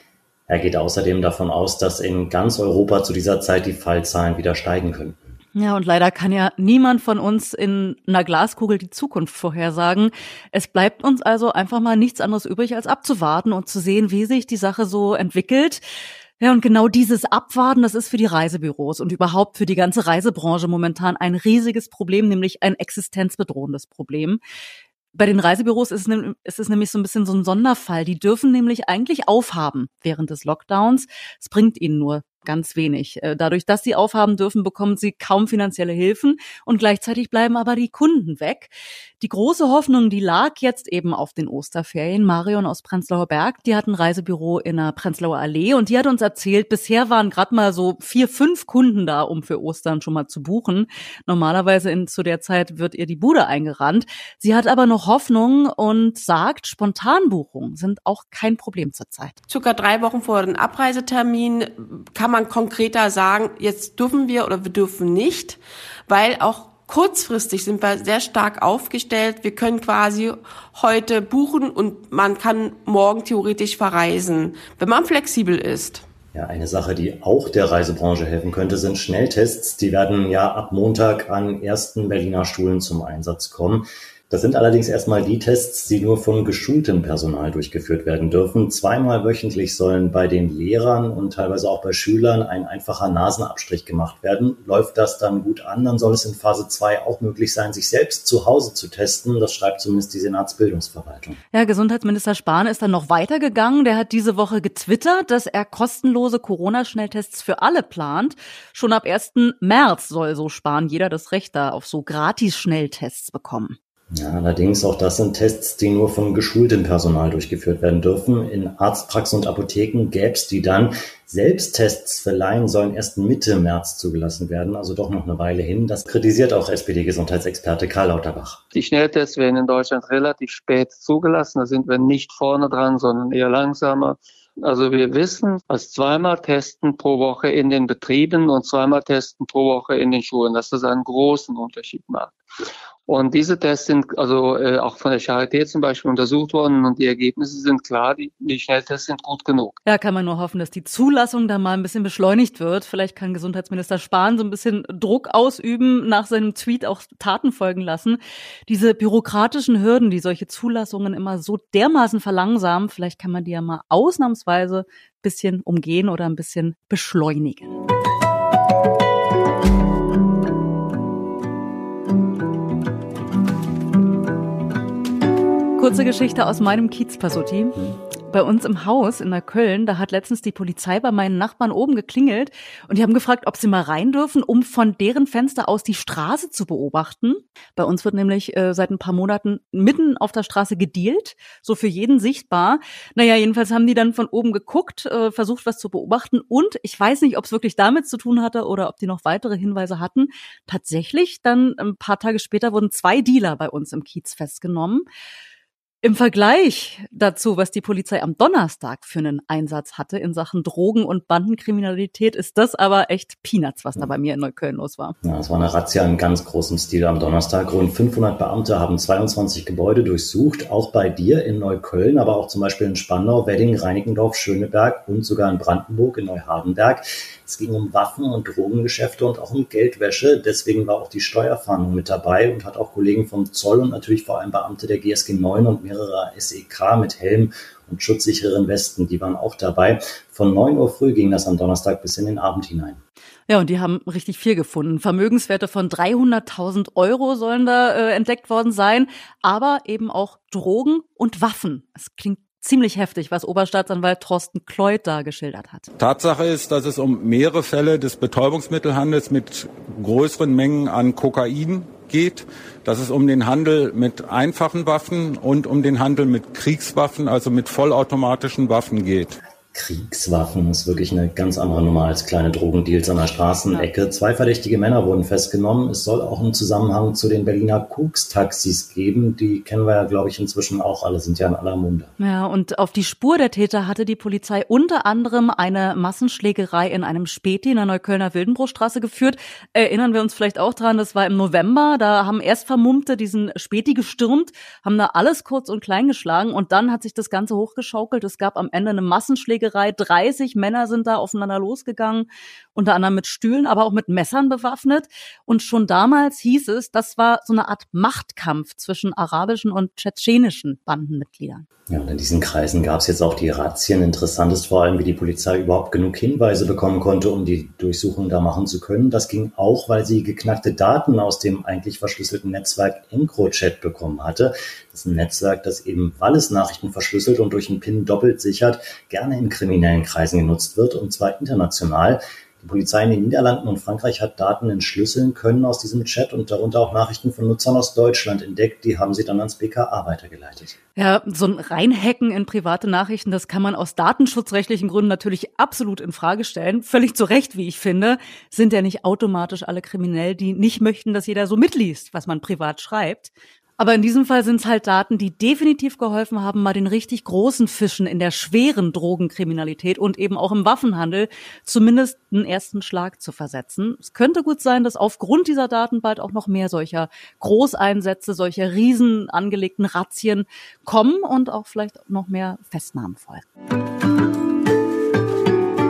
Er geht außerdem davon aus, dass in ganz Europa zu dieser Zeit die Fallzahlen wieder steigen könnten. Ja, und leider kann ja niemand von uns in einer Glaskugel die Zukunft vorhersagen. Es bleibt uns also einfach mal nichts anderes übrig, als abzuwarten und zu sehen, wie sich die Sache so entwickelt. Ja, und genau dieses Abwarten, das ist für die Reisebüros und überhaupt für die ganze Reisebranche momentan ein riesiges Problem, nämlich ein existenzbedrohendes Problem. Bei den Reisebüros ist es, ist es nämlich so ein bisschen so ein Sonderfall. Die dürfen nämlich eigentlich aufhaben während des Lockdowns. Es bringt ihnen nur ganz wenig. Äh, dadurch, dass sie aufhaben dürfen, bekommen sie kaum finanzielle Hilfen und gleichzeitig bleiben aber die Kunden weg. Die große Hoffnung, die lag jetzt eben auf den Osterferien. Marion aus Prenzlauer Berg, die hat ein Reisebüro in der Prenzlauer Allee und die hat uns erzählt, bisher waren gerade mal so vier, fünf Kunden da, um für Ostern schon mal zu buchen. Normalerweise in, zu der Zeit wird ihr die Bude eingerannt. Sie hat aber noch Hoffnung und sagt, Spontanbuchungen sind auch kein Problem zurzeit. Circa drei Wochen vor dem Abreisetermin kann man konkreter sagen, jetzt dürfen wir oder wir dürfen nicht, weil auch kurzfristig sind wir sehr stark aufgestellt. Wir können quasi heute buchen und man kann morgen theoretisch verreisen, wenn man flexibel ist. Ja, eine Sache, die auch der Reisebranche helfen könnte, sind Schnelltests. Die werden ja ab Montag an ersten Berliner Schulen zum Einsatz kommen. Das sind allerdings erstmal die Tests, die nur von geschultem Personal durchgeführt werden dürfen. Zweimal wöchentlich sollen bei den Lehrern und teilweise auch bei Schülern ein einfacher Nasenabstrich gemacht werden. Läuft das dann gut an, dann soll es in Phase 2 auch möglich sein, sich selbst zu Hause zu testen. Das schreibt zumindest die Senatsbildungsverwaltung. Ja, Gesundheitsminister Spahn ist dann noch weitergegangen. Der hat diese Woche getwittert, dass er kostenlose Corona-Schnelltests für alle plant. Schon ab 1. März soll so Spahn jeder das Recht da auf so Gratis-Schnelltests bekommen. Ja, allerdings auch das sind Tests, die nur von geschultem Personal durchgeführt werden dürfen. In Arztpraxen und Apotheken gäbe es die dann. Selbsttests für Laien sollen erst Mitte März zugelassen werden, also doch noch eine Weile hin. Das kritisiert auch SPD-Gesundheitsexperte Karl Lauterbach. Die Schnelltests werden in Deutschland relativ spät zugelassen. Da sind wir nicht vorne dran, sondern eher langsamer. Also wir wissen, dass zweimal testen pro Woche in den Betrieben und zweimal testen pro Woche in den Schulen, dass das einen großen Unterschied macht. Und diese Tests sind also äh, auch von der Charité zum Beispiel untersucht worden und die Ergebnisse sind klar, die, die Schnelltests sind gut genug. Ja, kann man nur hoffen, dass die Zulassung da mal ein bisschen beschleunigt wird. Vielleicht kann Gesundheitsminister Spahn so ein bisschen Druck ausüben, nach seinem Tweet auch Taten folgen lassen. Diese bürokratischen Hürden, die solche Zulassungen immer so dermaßen verlangsamen, vielleicht kann man die ja mal ausnahmsweise ein bisschen umgehen oder ein bisschen beschleunigen. Kurze Geschichte aus meinem Kiez, Pasuti. Bei uns im Haus in Neukölln, da hat letztens die Polizei bei meinen Nachbarn oben geklingelt und die haben gefragt, ob sie mal rein dürfen, um von deren Fenster aus die Straße zu beobachten. Bei uns wird nämlich äh, seit ein paar Monaten mitten auf der Straße gedealt, so für jeden sichtbar. Naja, jedenfalls haben die dann von oben geguckt, äh, versucht was zu beobachten und ich weiß nicht, ob es wirklich damit zu tun hatte oder ob die noch weitere Hinweise hatten. Tatsächlich, dann ein paar Tage später wurden zwei Dealer bei uns im Kiez festgenommen. Im Vergleich dazu, was die Polizei am Donnerstag für einen Einsatz hatte in Sachen Drogen- und Bandenkriminalität, ist das aber echt Peanuts, was da bei mir in Neukölln los war. Ja, es war eine Razzia in ganz großem Stil am Donnerstag. Rund 500 Beamte haben 22 Gebäude durchsucht, auch bei dir in Neukölln, aber auch zum Beispiel in Spandau, Wedding, Reinickendorf, Schöneberg und sogar in Brandenburg, in Neuhardenberg. Es ging um Waffen- und Drogengeschäfte und auch um Geldwäsche. Deswegen war auch die Steuerfahndung mit dabei und hat auch Kollegen vom Zoll und natürlich vor allem Beamte der GSG 9 und mehrerer SEK mit Helm und schutzsicheren Westen, die waren auch dabei. Von 9 Uhr früh ging das am Donnerstag bis in den Abend hinein. Ja, und die haben richtig viel gefunden. Vermögenswerte von 300.000 Euro sollen da äh, entdeckt worden sein, aber eben auch Drogen und Waffen. Es klingt ziemlich heftig, was Oberstaatsanwalt Thorsten Kleut da geschildert hat. Tatsache ist, dass es um mehrere Fälle des Betäubungsmittelhandels mit größeren Mengen an Kokain geht, dass es um den Handel mit einfachen Waffen und um den Handel mit Kriegswaffen, also mit vollautomatischen Waffen geht. Kriegswaffen ist wirklich eine ganz andere Nummer als kleine Drogendeals an der Straßenecke. Zwei verdächtige Männer wurden festgenommen. Es soll auch einen Zusammenhang zu den Berliner Koks-Taxis geben. Die kennen wir ja, glaube ich, inzwischen auch alle, sind ja in aller Munde. Ja, und auf die Spur der Täter hatte die Polizei unter anderem eine Massenschlägerei in einem Späti in der Neuköllner Wildenbruchstraße geführt. Erinnern wir uns vielleicht auch dran, das war im November. Da haben erst Vermummte diesen Späti gestürmt, haben da alles kurz und klein geschlagen und dann hat sich das Ganze hochgeschaukelt. Es gab am Ende eine Massenschlägerei Schlägerei. 30 Männer sind da aufeinander losgegangen, unter anderem mit Stühlen, aber auch mit Messern bewaffnet. Und schon damals hieß es, das war so eine Art Machtkampf zwischen arabischen und tschetschenischen Bandenmitgliedern. Ja, und in diesen Kreisen gab es jetzt auch die Razzien. Interessant ist vor allem, wie die Polizei überhaupt genug Hinweise bekommen konnte, um die Durchsuchung da machen zu können. Das ging auch, weil sie geknackte Daten aus dem eigentlich verschlüsselten Netzwerk EncroChat bekommen hatte. Das ist ein Netzwerk, das eben, weil es Nachrichten verschlüsselt und durch einen PIN doppelt sichert, gerne in kriminellen Kreisen genutzt wird, und zwar international. Die Polizei in den Niederlanden und Frankreich hat Daten entschlüsseln können aus diesem Chat und darunter auch Nachrichten von Nutzern aus Deutschland entdeckt. Die haben sie dann ans BKA weitergeleitet. Ja, so ein Reinhacken in private Nachrichten, das kann man aus datenschutzrechtlichen Gründen natürlich absolut in Frage stellen. Völlig zu Recht, wie ich finde, sind ja nicht automatisch alle kriminell, die nicht möchten, dass jeder so mitliest, was man privat schreibt. Aber in diesem Fall sind es halt Daten, die definitiv geholfen haben, mal den richtig großen Fischen in der schweren Drogenkriminalität und eben auch im Waffenhandel zumindest einen ersten Schlag zu versetzen. Es könnte gut sein, dass aufgrund dieser Daten bald auch noch mehr solcher Großeinsätze, solcher riesen angelegten Razzien kommen und auch vielleicht noch mehr Festnahmen folgen.